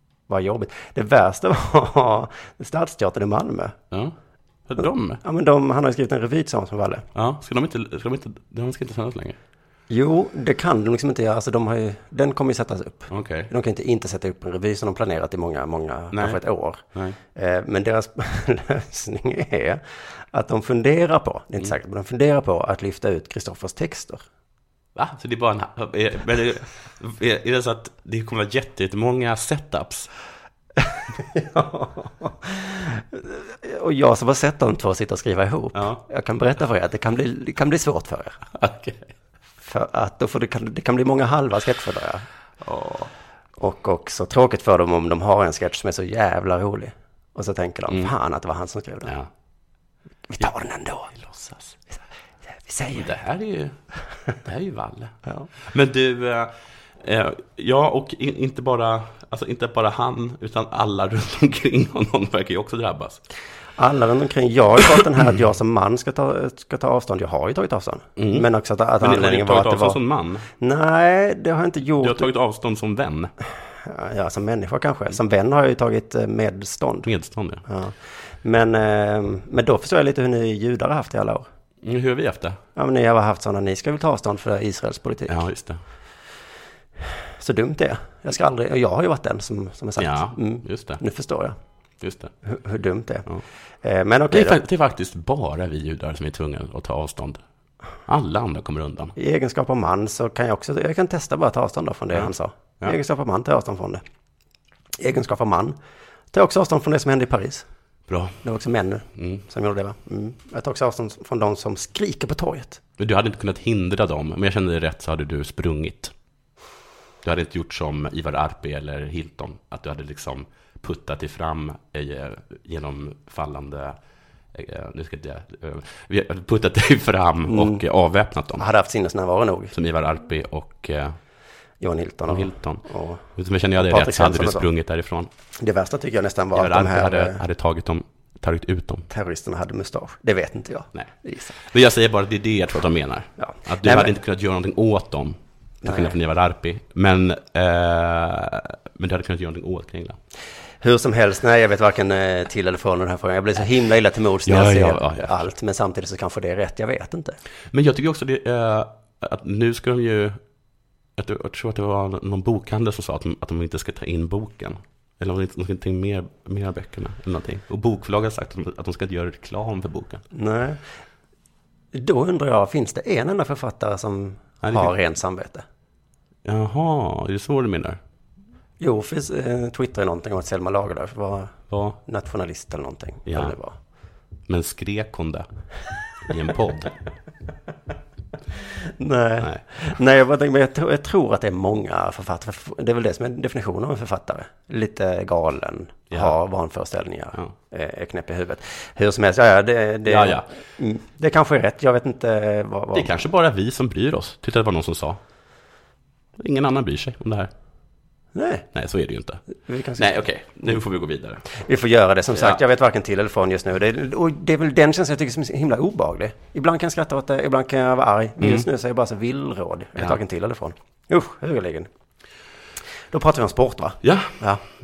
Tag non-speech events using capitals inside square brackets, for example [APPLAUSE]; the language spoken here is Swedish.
vad jobbigt. Det värsta [LAUGHS] var Stadsteatern i Malmö. Ja. För de? Ja, men de, han har ju skrivit en revy tillsammans med Valle. Ja, ska de inte, ska de inte, de ska inte sändas längre? Jo, det kan de liksom inte göra. Alltså, de har ju, den kommer ju sättas upp. Okej. De kan inte, inte sätta upp en revy som de planerat i många, många, kanske ett år. Nej. Eh, Men deras [LAUGHS] lösning är att de funderar på, det är inte Mm. säkert, men de funderar på att lyfta ut Kristoffers texter. [LAUGHS] Va? Så det är bara en... är- Men är, är, är det så att det kommer att vara jätte- jättemånga setups? och jag som har sett de två sitta och skriva ihop, Ja. jag kan berätta för er att det kan bli, det kan bli svårt för er. Okej. För att då får det, kan, det kan bli många halva sketcher där. Och också tråkigt för dem om de har en sketch som är så jävla rolig. Och så tänker de, fan att det var han som skrev den. Mm. Ja. Vi tar den ändå. Låtsas. Vi säger Det det. här är ju, det här är ju Valle. Ja. Men du, eh, eh, ja och i- inte bara, alltså inte bara han, utan alla runt omkring honom verkar ju också drabbas. Alla runt omkring, jag har ju fått den här att jag som man ska ta, ska ta avstånd. Jag har ju tagit avstånd. Men också att, att Mm. Men har du anledningen var tagit att det avstånd var... som man? Nej, det har jag inte Du gjort. har tagit avstånd som vän? Ja, som människa kanske. Som vän har jag ju tagit eh, medstånd. Medstånd ja. Ja. Men, eh, men då förstår jag lite hur ni judar har haft i alla år. Mm, Hur har vi haft det? Ja, men ni har haft sådana, ni ska väl ta avstånd för Israels politik. Ja, just det. Så dumt det är. Jag ska aldrig, och jag har ju varit den som, som har sagt. Ja, Mm. just det. Nu förstår jag Just det. hur, hur dumt det är. Ja. Eh, Men Det okej är, då. fak- det är faktiskt bara vi judar som är tvungna att ta avstånd. Alla andra kommer undan. I egenskap av man så kan jag också, jag kan testa bara att ta avstånd då från det han sa. I Ja. egenskap av man tar jag avstånd från det. I egenskap av man tar jag också avstånd från det som hände i Paris. Bra. Det var också män nu Mm. som gjorde det va? Mm. Jag tar också avstånd från de som skriker på torget. Men Du hade inte kunnat hindra dem, men jag kände det rätt så hade du sprungit. Du hade inte gjort som Ivar Arpi eller Hilton, att du hade liksom puttat dig fram eh, genom fallande... eh, Nu ska jag, inte- eh, vi hade puttat dig fram Mm. och eh, avväpnat Jag dem. hade haft sinnesnärvaro nog, Som Ivar Arpi och eh, Johan Hilton. och Och, Hilton. och Som jag kände jag hade Patrik rätt så hade Hansson du och så. sprungit därifrån. det värsta tycker jag nästan var att Ivar de Arpi här hade, eh, hade tagit, dem, tagit ut dem. terroristerna hade mustasch. Det vet inte jag. Nej. Det gissar jag. Men jag säger bara att det är det jag tror att de menar. Ja. Att du Nej, hade men- inte kunnat göra någonting åt dem, till Nej. skillnad från Ivar Arpi. Men, eh, men du hade kunnat göra någonting åt Kringla. Hur som helst, nej jag vet varken eh, till eller från den här frågan. Jag blir så himla illa till mods när Ja, jag ser ja, ja, ja. allt. Men samtidigt så kanske det är rätt, jag vet inte. Men jag tycker också det, eh, att nu ska de ju... Att, du- jag tror att det var någon bokhandel som sa att de, att de inte ska ta in boken. Eller om det inte någonting mer, mer av böckerna. Eller någonting. Och bokförlag har sagt att de, att de ska inte göra reklam för boken. Nej. Då undrar jag, finns det en enda författare som Nej, det har fin- rent samvete? Jaha, är det så du menar? Jo, finns, eh, Twitter är någonting om att Selma Lagerlöf var Ja, nationalist eller någonting. Ja. Eller vad. men skrek hon det i en podd? Nej. Nej. Nej. Nej, jag, bara tänker, men jag, tror, jag tror att det är många författare. Det är väl det som är definitionen av en författare. Lite galen, Ja. har vanföreställningar, Ja. eh, är knäpp i huvudet. Hur som helst, ja, ja, det, det, Ja, ja. Mm, det kanske är rätt. Jag vet inte vad... vad Det är kanske bara vi som bryr oss, tyckte det var någon som sa. Ingen annan bryr sig om det här. Nej, Nej, så är det ju inte. vi, kanske, Nej, okej, nu får vi gå vidare. vi får göra det. Som sagt, Ja. jag vet varken till eller från just nu. Det, och det är väl den känslan jag tycker som är så himla obehaglig. Ibland kan jag skratta åt det, ibland kan jag vara arg. Men just nu så är jag bara så villråd. Jag vet Mm. Ja. varken till eller från. Usch, högerligen. Då pratar vi om sport va? Ja, Ja.